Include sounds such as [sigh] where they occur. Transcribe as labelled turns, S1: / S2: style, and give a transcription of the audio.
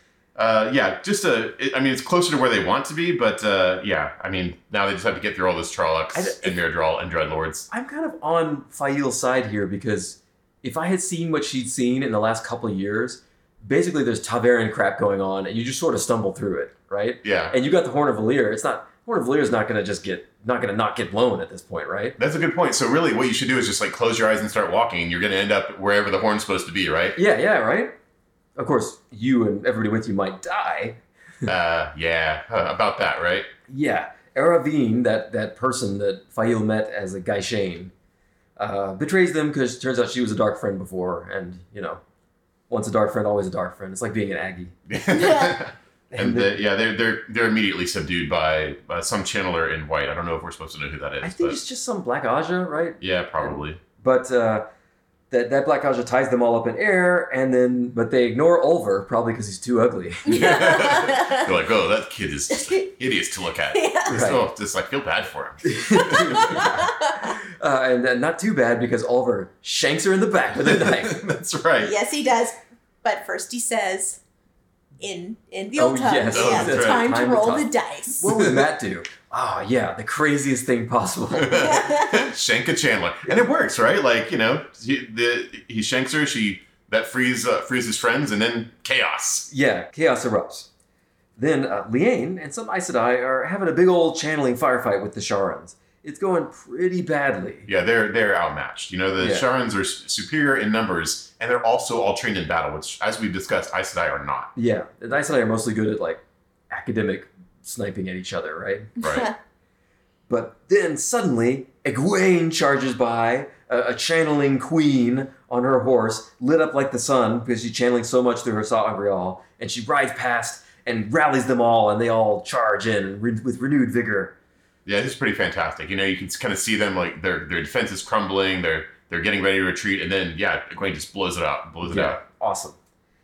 S1: Uh, yeah, just a. It, I mean, it's closer to where they want to be, but uh, yeah, I mean, now they just have to get through all this Trollocs
S2: I d-
S1: and Miradral and Dreadlords.
S2: I'm kind of on Fael's side here because if I had seen what she'd seen in the last couple of years, basically there's Taveran crap going on, and you just sort of stumble through it, right?
S1: Yeah,
S2: And you got the Horn of Valir. It's not Horn of Valir is not going to just get not going to not get blown at this point, right?
S1: that's a good point. So really, what you should do is just like close your eyes and start walking, and you're going to end up wherever the horn's supposed to be,
S2: [laughs]
S1: right?
S2: Yeah, yeah, right. Of course, you and everybody with you might die. [laughs]
S1: uh, yeah, uh, about that, right?
S2: Yeah, Aravine, that, that person that Fail met as a Gaishane, uh, betrays them because turns out she was a dark friend before, and you know, once a dark friend, always a dark friend. It's like being an Aggie.
S1: and the, yeah, they're they're they're immediately subdued by uh, some channeler in white. I don't know if we're supposed to know who that is,
S2: I think
S1: but
S2: it's just some Black Aja, right?
S1: yeah, probably.
S2: But uh, that that Black Aja ties them all up in air, and then but they ignore Ulver probably because he's too ugly.
S1: They're like, oh, that kid is just
S2: [laughs]
S1: like, hideous to look at. Just,
S2: Right.
S1: oh, just like feel bad for him.
S2: [laughs]
S3: Oh.
S2: Uh, and uh, not too bad because Ulver shanks her in the back with a
S1: [laughs]
S2: knife.
S1: That's right.
S3: Yes, he does. But first, he says, "In in the
S2: Oh,
S3: old times,
S2: yes,
S1: oh,
S3: yeah,
S1: that's
S3: time
S2: right.
S3: to
S2: Time to
S3: roll
S2: talk.
S3: the dice." [laughs]
S2: What would Matt do? Ah, yeah, the craziest thing possible.
S1: [laughs] Shank a Chandler, and it works, right? Like you know, he, the, he shanks her. She that frees uh, frees his friends, and then chaos.
S2: yeah, chaos erupts. Then uh, Liane and some Aes Sedai are having a big old channeling firefight with the Sharans. It's going pretty badly.
S1: Yeah, they're they're outmatched. You know, the
S2: Yeah.
S1: Sharans are s- superior in numbers, and they're also all trained in battle, which, as we've discussed, Aes Sedai are not.
S2: Yeah, the Aes Sedai are mostly good at like academic sniping at each other, right?
S1: Right.
S2: But then suddenly, Egwene charges by, a, a channeling queen on her horse, lit up like the sun because she's channeling so much through her Sa'angreal, and she rides past and rallies them all, and they all charge in re- with renewed vigor.
S1: yeah, it's pretty fantastic. You know, you can kind of see them like their their defense is crumbling. They're they're getting ready to retreat, and then yeah, Egwene just blows it out, blows it
S2: Yeah.
S1: out.
S2: Awesome.